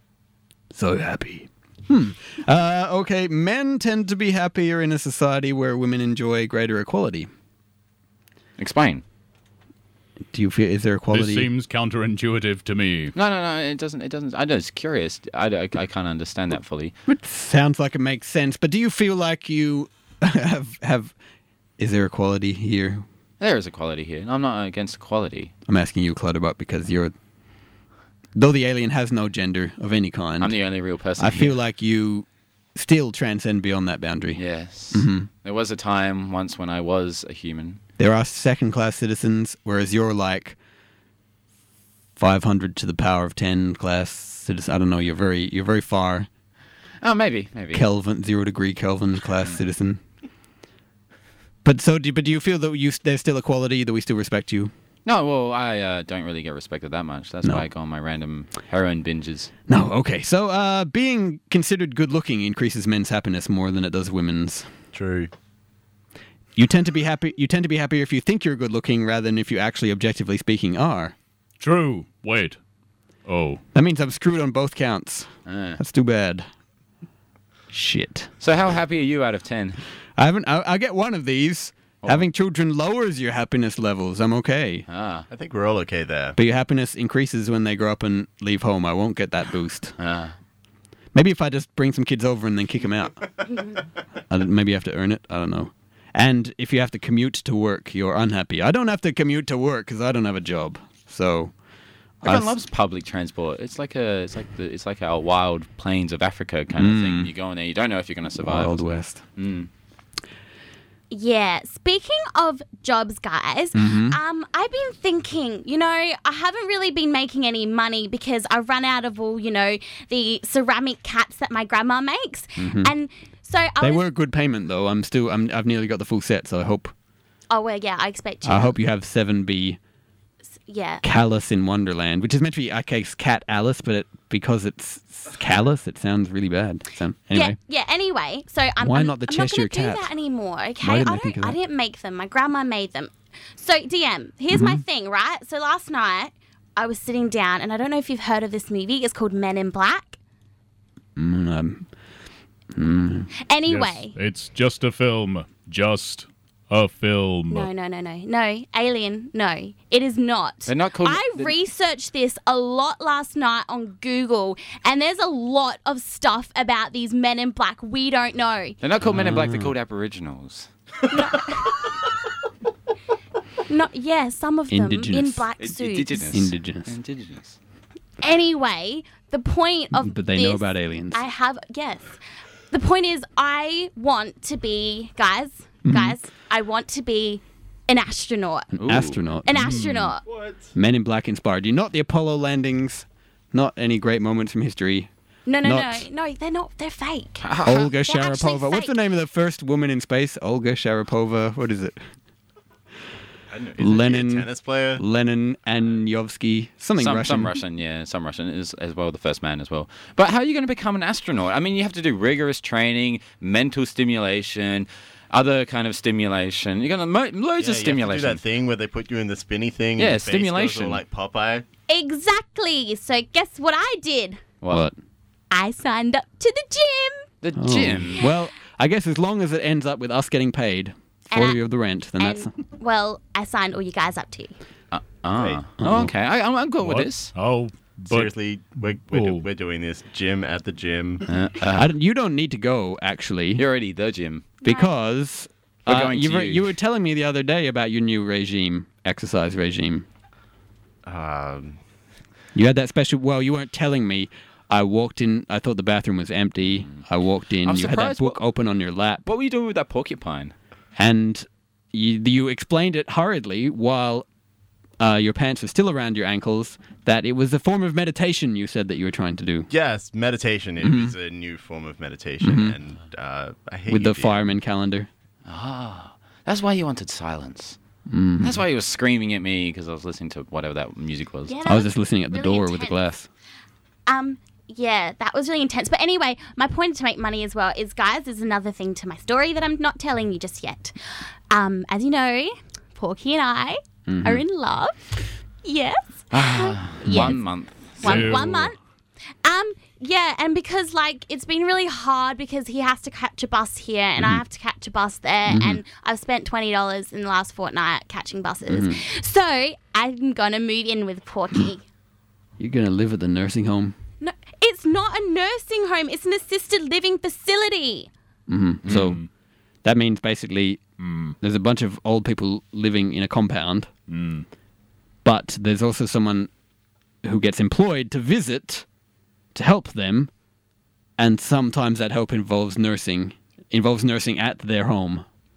so happy. Uh, okay, men tend to be happier in a society where women enjoy greater equality. Explain. Do you feel is there This equality? seems counterintuitive to me. No, no, no. It doesn't. It doesn't. I know. It's curious. I, don't- I, can't understand that fully. It sounds like it makes sense, but do you feel like you have have is there equality here? There is equality here. and I'm not against equality. I'm asking you, Clutterbuck, because you're though the alien has no gender of any kind. I'm the only real person. I here. feel like you still transcend beyond that boundary. Yes. Mm-hmm. There was a time once when I was a human. There are second class citizens, whereas you're like 500 to the power of 10 class citizen. I don't know. You're very you're very far Oh, maybe, maybe. Kelvin zero degree Kelvin class citizen. But so do but do you feel that you there's still equality that we still respect you? No, well, I uh, don't really get respected that much. That's why I go on my random heroin binges. No, okay. So uh, being considered good looking increases men's happiness more than it does women's. True. You tend to be happy you tend to be happier if you think you're good looking rather than if you actually objectively speaking are. True. Wait. Oh. That means I'm screwed on both counts. Uh. That's too bad. Shit. So, how happy are you out of ten? I haven't. I, I get one of these. Having children lowers your happiness levels. I'm okay, Ah, I think we're all okay there. but your happiness increases when they grow up and leave home. I won't get that boost. ah. Maybe if I just bring some kids over and then kick them out. I don't, maybe you have to earn it. I don't know. And if you have to commute to work, you're unhappy. I don't have to commute to work because I don't have a job. So, Everyone s- loves public transport. It's like a, it's like the, it's like our wild plains of Africa kind of thing. You go in there, you don't know if you're gonna survive. Wild West. Yeah. Speaking of jobs, guys, Mm-hmm. um, I've been thinking, you know, I haven't really been making any money because I run out of all, you know, the ceramic caps that my grandma makes. And so I Mm-hmm. They was, were a good payment though. I'm still. I'm, I've nearly got the full set. So I hope. Oh, well, yeah, I expect you. I hope you have seven B Yeah. Callus in Wonderland, which is meant to be IK's Cat Alice, but it, because it's s- callous, it sounds really bad. So anyway, Yeah, yeah. Anyway, so I'm, Why I'm- not the I'm not Cheshire gonna Cat? Do that anymore? Okay, Why didn't I, I think of don't- I that? didn't make them. My grandma made them. So DM, here's Mm-hmm. my thing, right? So last night I was sitting down, and I don't know if you've heard of this movie. It's called Men in Black. Mm, um, Anyway, Yes, it's just a film. Just a film. No, no, no, no, no. Alien, no. It is not. They're not called- I they're- researched this a lot last night on Google, and there's a lot of stuff about these men in black we don't know. They're not called Men in Black. They're called Aboriginals. Not yeah, some of them in Indigenous. black I- suits. Indigenous. Indigenous. Indigenous. Anyway, the point of but they know this- about aliens. I have yes. The point is, I want to be guys, guys. I want to be an astronaut. Mm-hmm. An astronaut, Mm-hmm. An astronaut. Men in Black inspired you, not the Apollo landings, not any great moments from history. No, no, Not- no, no. They're not. They're fake. Olga They're actually Sharapova. What's the fake. name of the first woman in space? Olga Sharapova. What is it? I don't know, isn't he a Lenin- tennis player. Lenin Anyovsky. Something some, Russian. Some Russian, yeah, some Russian is as well the first man as well. But how are you going to become an astronaut? I mean, you have to do rigorous training, mental stimulation, other kind of stimulation. You're going mo- loads Yeah, of you have to do stimulation. that thing where they put you in the spinny thing. and Yeah, your face goes all stimulation. like Popeye. Exactly. So guess what I did? What? I signed up to the gym. The Oh. gym. Well, I guess as long as it ends up with us getting paid And I- forty of the rent, then that's. And well, I signed all you guys up to. Uh, ah. Wait. Oh, okay. I, I'm, I'm good What? with this. Oh, but Seriously, we're, we're, do- Oh. we're doing this gym at the gym. Uh, uh, I don't, you don't need to go actually. you're already the gym. Because We're uh, going you, to were, you. you were telling me the other day about your new regime, exercise regime. Um, You had that special. Well, you weren't telling me. I walked in. I thought the bathroom was empty. I walked in. I'm you had that surprised what- book open on your lap, What were you doing with that porcupine? and you, you explained it hurriedly while uh, your pants were still around your ankles. That it was a form of meditation. You said that you were trying to do yes, meditation is is a new form of meditation, and uh, I hate Mm-hmm. with you, the dear. fireman calendar. That's why you wanted silence. Mm-hmm. That's why you were screaming at me because I was listening to whatever that music was. Yeah, I was just listening at the really door with the intense. glass. Um, yeah, that was really intense. But anyway, my point to make money as well is, guys, there's another thing to my story that I'm not telling you just yet. Um, as you know, Porky and I are in love. Yes. yes. One month. One, Ew. one month. Um, yeah, and because like it's been really hard because he has to catch a bus here and I have to catch a bus there, and I've spent twenty dollars in the last fortnight catching buses. So I'm gonna move in with Porky. You're gonna live at the nursing home. no, it's not a nursing home; it's an assisted living facility. So that means basically there's a bunch of old people living in a compound, but there's also someone who gets employed to visit to help them, and sometimes that help involves nursing, involves nursing at their home.